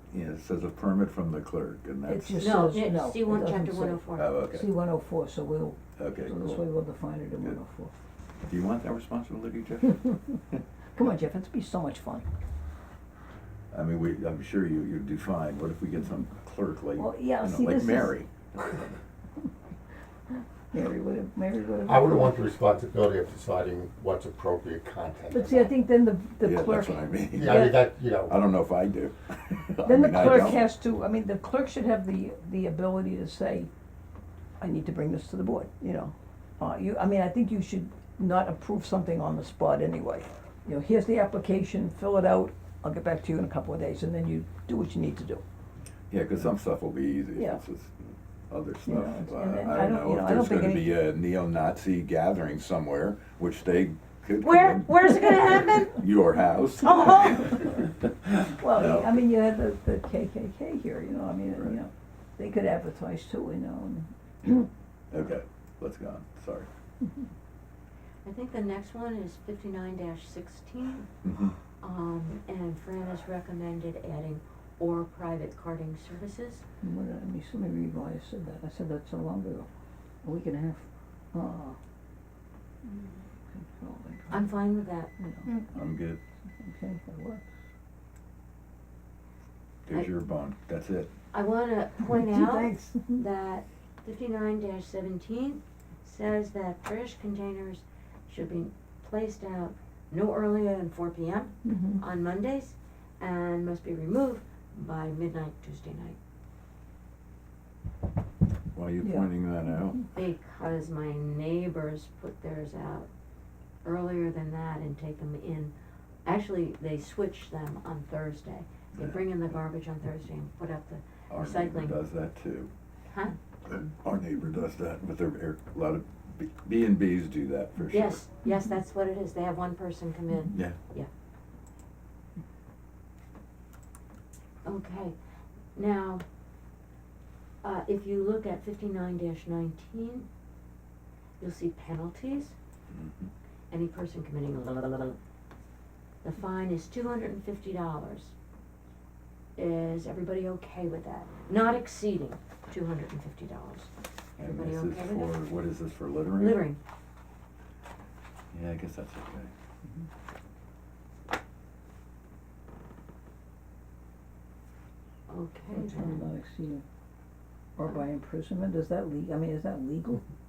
Yeah, it says a permit from the clerk, and that's, It just No, says, no, it's C it one, doesn't chapter say. one oh oh, four. C okay, one oh four, so we'll, okay, so this way cool. we'll define it in Good. one oh four. Do you want that responsibility, Jeff? Hmm. Come on, Jeff, it's be so much fun. I mean, we, I'm sure you, you'd do fine, what if we get some clerk like, Well, you yeah, know, see, like this is- Mary? Mary would have, Mary would have. I would want the responsibility of deciding what's appropriate content. But see, I think then the, the Yeah, clerk, that's what I mean. Yeah, I mean, that, you know. I don't know if I do. I then the mean, I clerk don't. has to, I mean, the clerk should have the, the ability to say, I need to bring this to the board, you know. Uh, you, I mean, I think you should not approve something on the spot anyway. You know, here's the application, fill it out, I'll get back to you in a couple of days, and then you do what you need to do. Yeah, 'cause some stuff will be easy, Yeah. it's just other You know, stuff, it's- Uh, and then I don't you know if I don't there's think gonna any- be a neo-Nazi gathering somewhere, which they could. Where, commit. where's it gonna happen? Your house. Oh. Uh-huh. Well, No. I mean, you had the, the KKK here, you know, I mean, Right. you know, they could advertise too, you know, and. Okay, let's go on, sorry. I think the next one is fifty-nine sixteen, Mhm. um, and Fran has recommended adding or private carding services. And What did I mean? Somebody read why I said that. I said that so long ago, a week and a half. Oh, control, like, Mm-hmm. I'm fine Mm. with that. Oh, you know, I'm good, Okay, that works. there's I- your bond, that's it. I wanna point Gee, out thanks. that fifty-nine seventeen says that trash containers should be placed out no earlier than four P M Mhm. on Mondays and must be removed by midnight Tuesday night. Why are you Yeah. pointing that out? Because my neighbors put theirs out earlier than that and take them in. Actually, they switch them on Thursday. They Yeah. bring in the garbage on Thursday and put out the, Our neighbor Recycling. does that too. huh? Our neighbor does that, but there are a lot of B- B and Bs do that for sure. Yes, yes, that's what it is. They have one person come in. Yeah, Okay, now, uh, if you look at fifty-nine nineteen, you'll see penalties. Mhm. Any person committing a The fine is two hundred and fifty dollars. Is everybody okay with that? Not exceeding two hundred and fifty dollars. and Everybody this okay is with for, that? what is this, for littering? Littering, Yeah, I guess that's okay. okay That's what I'm then. not exceeding. Or by imprisonment, is that le- I mean, is that legal?